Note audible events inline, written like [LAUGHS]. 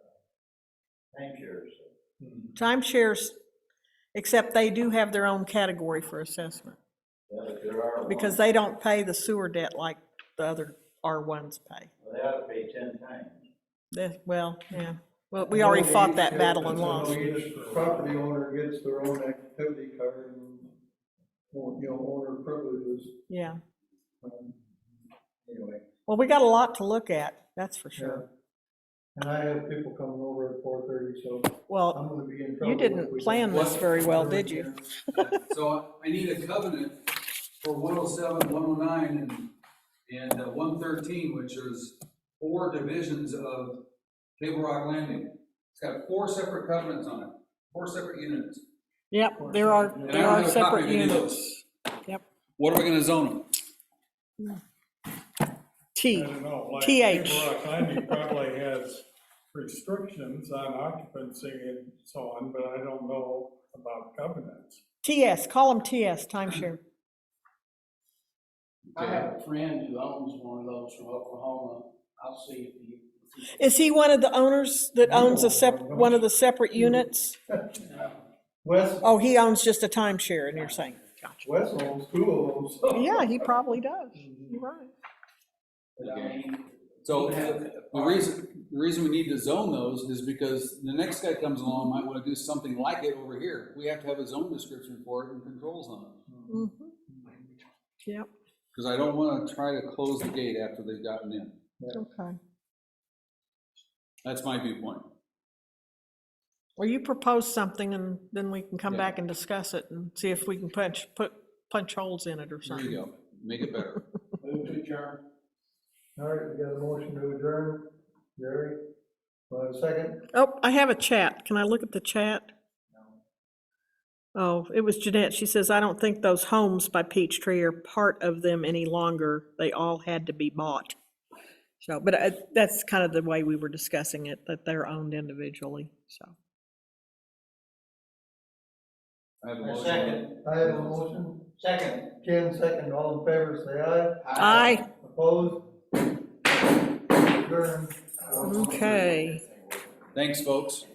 uh, timeshares. Timeshares, except they do have their own category for assessment, Yeah, but there are. because ones- they don't pay the sewer debt like the other R1s pay. They ought to pay ten times. That- well, yeah, well, we already fought that battle and lost. So each Property owner gets their own activity card and, well, you know, owner privileges, Yeah, um, anyway. well, we got a lot to look at, that's for yeah. sure. And I have people coming over at four thirty, so Well, I'm gonna be in trouble. you if we didn't don't- plan this very well, did you? So I need a covenant for 107, 109, and, and uh, 113, which is four divisions of Table Rock Landing. It's got four separate covenants on it, four separate units. Yep, there are, And I there don't are have a copy separate of any of those. units. Yep, What are we gonna zone them? T, I don't know, like TH. People Rock Landing probably has restrictions on occupancy and so on, but I don't know about covenants. TS, call them TS, timeshare. I have a friend who owns one of those from Oklahoma. I'll see if he, if Is he one of the owners that owns a sep, No. one of the separate units? Wes, Oh, he owns just a timeshare, and you're saying, gotcha. Wes owns two of them, [LAUGHS] so. Yeah, he probably does. You're right. he- I mean, So the the reason, the reason we need to zone those is because the next guy comes along might wanna do something like it over here. We have to have a zone description for it and controls on it. Mhm. Yep, Cause I don't wanna try to close the gate after they've gotten in. okay. That's my viewpoint. Well, you propose something, and then we can come back and discuss it and see if we can punch, put, punch holes in it or There something. you go. Make it better. move to adjourn. All right, we got a motion to adjourn, Jerry, do I have a second? Oh, I have a chat. Can I look at the chat? Oh, it was Jeanette. She says, I don't think those homes by Peachtree are part of them any longer. They all had to be bought. So, but uh, that's kind of the way we were discussing it, that they're owned individually, so. I have a motion. Second, I have a motion, second. Ken second, all in favor, say aye. Aye, Opposed? Adjourned. okay, Thanks, folks.